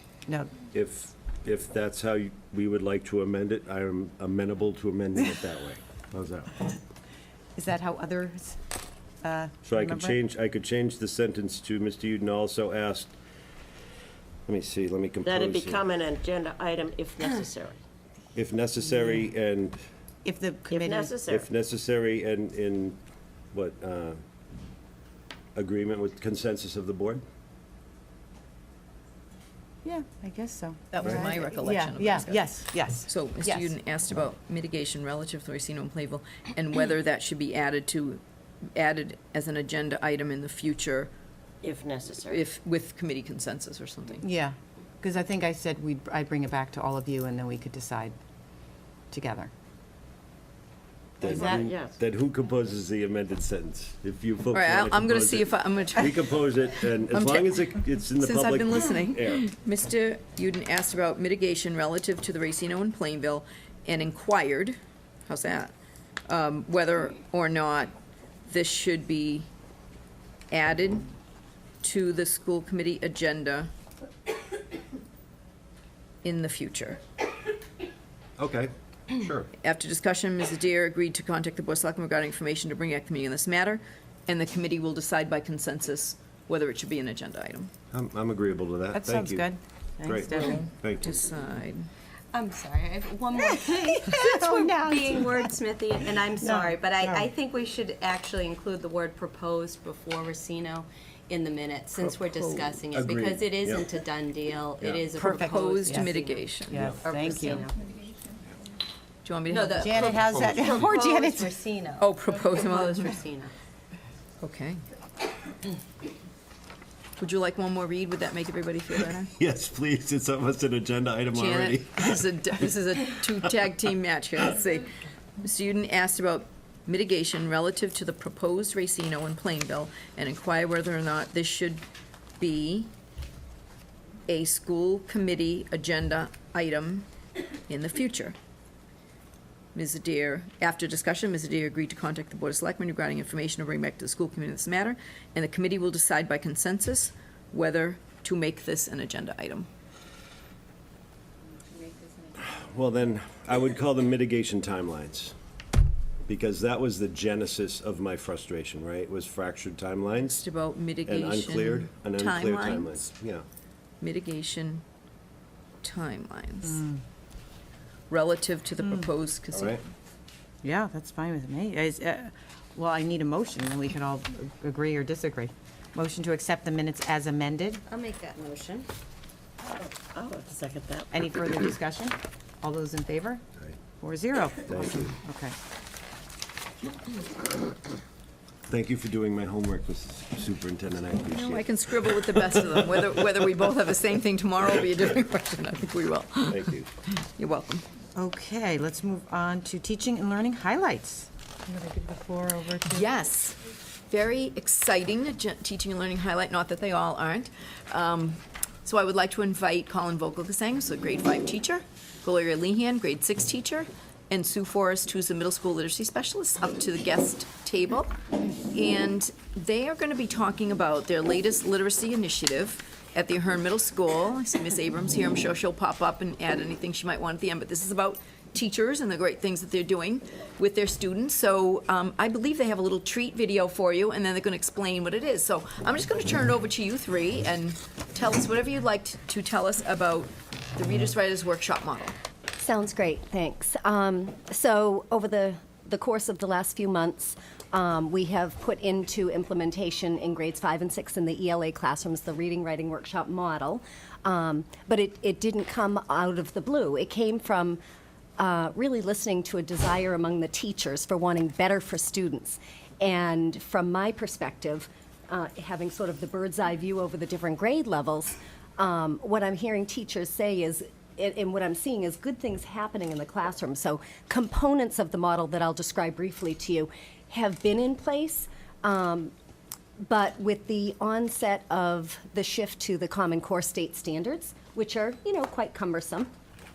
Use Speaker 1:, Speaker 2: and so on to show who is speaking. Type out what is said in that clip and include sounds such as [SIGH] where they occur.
Speaker 1: No,
Speaker 2: If, if that's how you- we would like to amend it, I am amenable to amending it that way. How's that?
Speaker 1: is that how others?
Speaker 2: So I could
Speaker 1: Remember?
Speaker 2: change, I could change the sentence to, Mr. Uden also asked, let me see, let me compose
Speaker 3: That it
Speaker 2: here.
Speaker 3: become an agenda item if
Speaker 1: [CLEARS THROAT]
Speaker 3: necessary,
Speaker 2: If necessary and,
Speaker 1: If the
Speaker 3: if
Speaker 1: committee,
Speaker 3: necessary.
Speaker 2: if necessary and in, what, uh, agreement with consensus of the board?
Speaker 1: yeah, I guess so.
Speaker 4: That was my
Speaker 1: Yeah,
Speaker 4: recollection of the
Speaker 1: yeah,
Speaker 4: discussion.
Speaker 1: Yes, yes.
Speaker 4: So
Speaker 1: Yes.
Speaker 4: Mr. Uden asked about mitigation relative to Racino and Playville and whether that should be added to, added as an agenda item in the future
Speaker 3: If necessary.
Speaker 4: if, with committee consensus or something.
Speaker 1: Yeah, because I think I said we'd, I'd bring it back to all of you, and then we could decide together.
Speaker 2: Then
Speaker 3: Is that-
Speaker 2: who-
Speaker 3: yes.
Speaker 2: Then who composes the amended sentence? If you folks
Speaker 4: All right, I'll-
Speaker 2: want to
Speaker 4: I'm gonna
Speaker 2: compose
Speaker 4: see
Speaker 2: it.
Speaker 4: if I- I'm gonna try-
Speaker 2: We compose it, and as
Speaker 4: [LAUGHS] I'm ta-
Speaker 2: long as it- it's in the
Speaker 4: Since I've
Speaker 2: public
Speaker 4: been listening.
Speaker 2: [LAUGHS]
Speaker 4: [LAUGHS]
Speaker 2: air.
Speaker 4: Mr. Uden asked about mitigation relative to the Racino and Plainville and inquired, how's that? Um, whether or not this should be added to the school committee agenda in the future.
Speaker 2: Okay, sure.
Speaker 4: After discussion, Mms. Adair agreed to contact the Board of Selectmen regarding information to bring at committee on this matter, and the committee will decide by consensus whether it should be an agenda item.
Speaker 2: I'm, I'm agreeable to that.
Speaker 1: That
Speaker 2: Thank
Speaker 1: sounds
Speaker 2: you.
Speaker 1: good.
Speaker 2: Great,
Speaker 4: Debbie.
Speaker 2: thank you.
Speaker 4: Decide.
Speaker 5: I'm sorry, I have
Speaker 1: [LAUGHS]
Speaker 5: one more thing.
Speaker 1: Oh, now it's-
Speaker 5: Being wordsmithy, and I'm sorry, but I, I think we should actually include the word proposed before Racino in the minute, since we're discussing it, because
Speaker 2: Agreed,
Speaker 5: it
Speaker 2: yeah.
Speaker 5: isn't a done deal, it
Speaker 2: Yeah.
Speaker 5: is a
Speaker 1: Perfect.
Speaker 4: Proposed
Speaker 5: proposed.
Speaker 1: Yes.
Speaker 4: mitigation. Do
Speaker 1: Yes,
Speaker 5: or
Speaker 1: thank you.
Speaker 5: Racino.
Speaker 4: you want me to?
Speaker 5: No,
Speaker 4: have
Speaker 5: the.
Speaker 4: that?
Speaker 1: Janet, how's that? [LAUGHS] Poor
Speaker 5: Proposed
Speaker 1: Janet.
Speaker 5: Racino.
Speaker 4: Oh, proposed,
Speaker 5: Proposed
Speaker 4: modi-
Speaker 5: Racino.
Speaker 4: okay. Would you like one more read? Would that make everybody feel better?
Speaker 2: Yes, please, it's almost an agenda item
Speaker 4: Janet,
Speaker 2: already.
Speaker 4: this [LAUGHS] is a, this is a two tag team match here, let's see. Mr. Uden asked about mitigation relative to the proposed Racino in Plainville and inquire whether or not this should be a school committee agenda item in the future. Ms. Adair, after discussion, Ms. Adair agreed to contact the Board of Selectmen regarding information to bring back to the school committee on this matter, and the committee will decide by consensus whether to make this an agenda item.
Speaker 2: Well, then, I would call them mitigation timelines, because that was the genesis of my frustration, right? Was fractured timelines
Speaker 4: Just about
Speaker 2: and
Speaker 4: mitigation.
Speaker 2: uncleared, and unclear timelines.
Speaker 4: timelines.
Speaker 2: Yeah,
Speaker 4: Mitigation timelines. Relative to the proposed
Speaker 2: all
Speaker 4: casino.
Speaker 2: right?
Speaker 1: Yeah, that's fine with me. Is, uh, Well, I need a motion, and we can all agree or disagree. Motion to accept the minutes as amended.
Speaker 5: I'll make that motion.
Speaker 3: I'll second that.
Speaker 1: Any further discussion? All those in favor?
Speaker 2: Right.
Speaker 1: Four zero.
Speaker 2: Thank you.
Speaker 1: Okay.
Speaker 2: Thank you for doing my homework, Mrs. Superintendent, I appreciate
Speaker 4: No, Oh, I
Speaker 2: it.
Speaker 4: can scribble with the best of them, whether, whether we both have the same thing tomorrow will be a different [LAUGHS] question, I think we will.
Speaker 2: Thank you.
Speaker 4: You're welcome.
Speaker 1: Okay, let's move on to teaching and learning highlights. I'm going to give the floor over to.
Speaker 4: Yes, very exciting agen- teaching and learning highlight, not that they all aren't. Um, So I would like to invite Colin Vogelgesang, who's a grade five teacher, Gloria Lehan, grade six teacher, and Sue Forrest, who's a middle school literacy specialist, up to the guest table. And they are going to be talking about their latest literacy initiative at the Ahern Middle School. I see Miss Abrams here, I'm sure she'll pop up and add anything she might want at the end, but this is about teachers and the great things that they're doing with their students. So um, I believe they have a little treat video for you, and then they're going to explain what it is. So I'm just going to turn it over to you three and tell us whatever you'd like t- to tell us about the Readers Writers Workshop model.
Speaker 6: Sounds great, thanks. Um, So over the, the course of the last few months, um, we have put into implementation in grades five and six in the ELA classrooms, the reading, writing workshop model. Um, But it, it didn't come out of the blue. It came from uh, really listening to a desire among the teachers for wanting better for students. And from my perspective, uh, having sort of the bird's eye view over the different grade levels, um, what I'm hearing teachers say is, and, and what I'm seeing is good things happening in the classroom. So, components of the model that I'll describe briefly to you have been in place, um, but with the onset of the shift to the Common Core state standards, which are, you know, quite cumbersome,